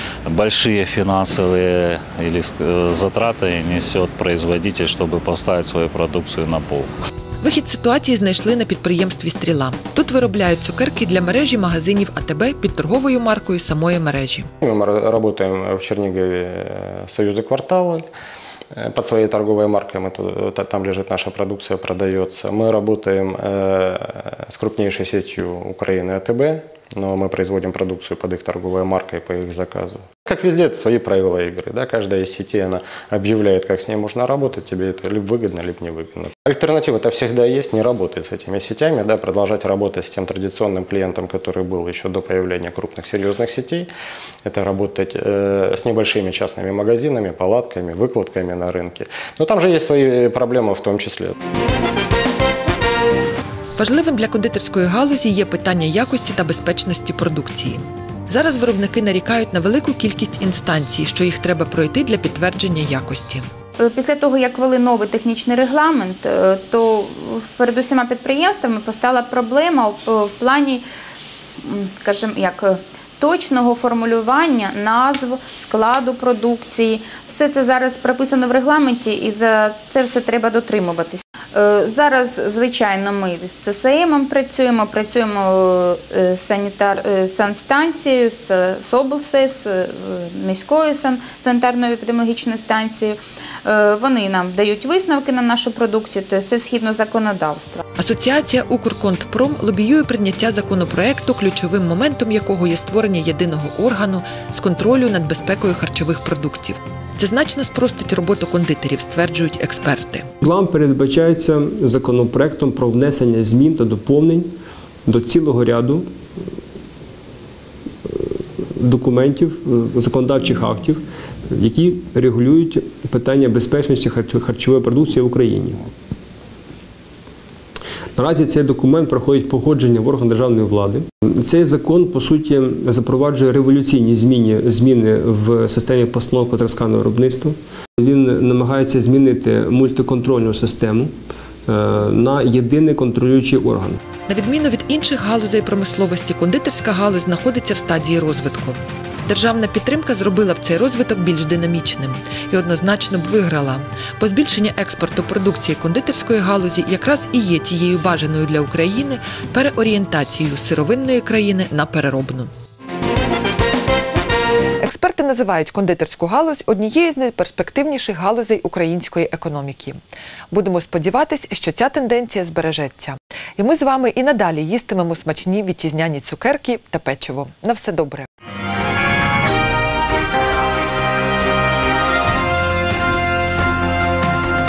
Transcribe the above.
большие финансовые или э, затраты несет производитель, чтобы поставить свою продукцию на полку. Вихід ситуації знайшли на підприємстві Стріла. Тут виробляють цукерки для мережі магазинів АТБ під торговою маркою самої мережі. Ми працюємо в Чернігові э, Союзи кварталу. Э, під своєю торговою маркою. там лежить наша продукція, продається. Ми працюємо с крупнейшей сетью Украины АТБ, но мы производим продукцию под их торговой маркой по їх заказу. Как везде, это свои правила игры. Да? Каждая из сетей она объявляет, как с ней можно работать. Тебе это либо выгодно, либо невыгодно. Альтернатива это всегда есть, не работает с этими сетями. Да? Продолжать работать с тем традиционным клиентом, который был еще до появления крупных серьезных сетей. Это работать э, с небольшими частными магазинами, палатками, выкладками на рынке. Но там же есть свои проблемы в том числе. Важливым для кондитерської галузі є питання якості та безпечності продукции. Зараз виробники нарікають на велику кількість інстанцій, що їх треба пройти для підтвердження якості. Е, Після того, як ввели новий технічний регламент, е, то перед усіма підприємствами постала проблема в- плані, скажімо, як е, точного формулювання назв, складу продукції. Все це зараз прописано в регламенті, і за це все треба дотримуватись. Е, Зараз, звичайно, ми з ЦСМ працюємо, працюємо е, санітар, е, санстанцією, з з облсес, з міською сан, санітарною епідеміологічною станцією. Вони нам дають висновки на нашу продукцію, то все згідно законодавства. Асоціація Укрконтпром лобіює прийняття законопроекту, ключовим моментом якого є створення єдиного органу з контролю над безпекою харчових продуктів. Це значно спростить роботу кондитерів, стверджують експерти. План передбачається законопроектом про внесення змін та доповнень до цілого ряду е, документів, е, законодавчих актів, які регулюють питання безпечності харч- харчової продукції в Україні. Наразі цей документ проходить погодження в орган державної влади. Цей закон, по суті, запроваджує революційні зміни, зміни в системі постановки трасканого виробництва. Він намагається змінити мультиконтрольну систему е, на єдиний контролюючий орган. На відміну від інших галузей промисловості, кондитерська галузь знаходиться в стадії розвитку. Державна підтримка зробила б цей розвиток більш динамічним і однозначно б виграла. Бо збільшення експорту продукції кондитерської галузі якраз і є тією бажаною для України переорієнтацією сировинної країни на переробну. Експерти називають кондитерську галузь однією з найперспективніших галузей української економіки. Будемо сподіватись, що ця тенденція збережеться. І ми з вами і надалі їстимемо смачні вітчизняні цукерки та печиво. На все добре.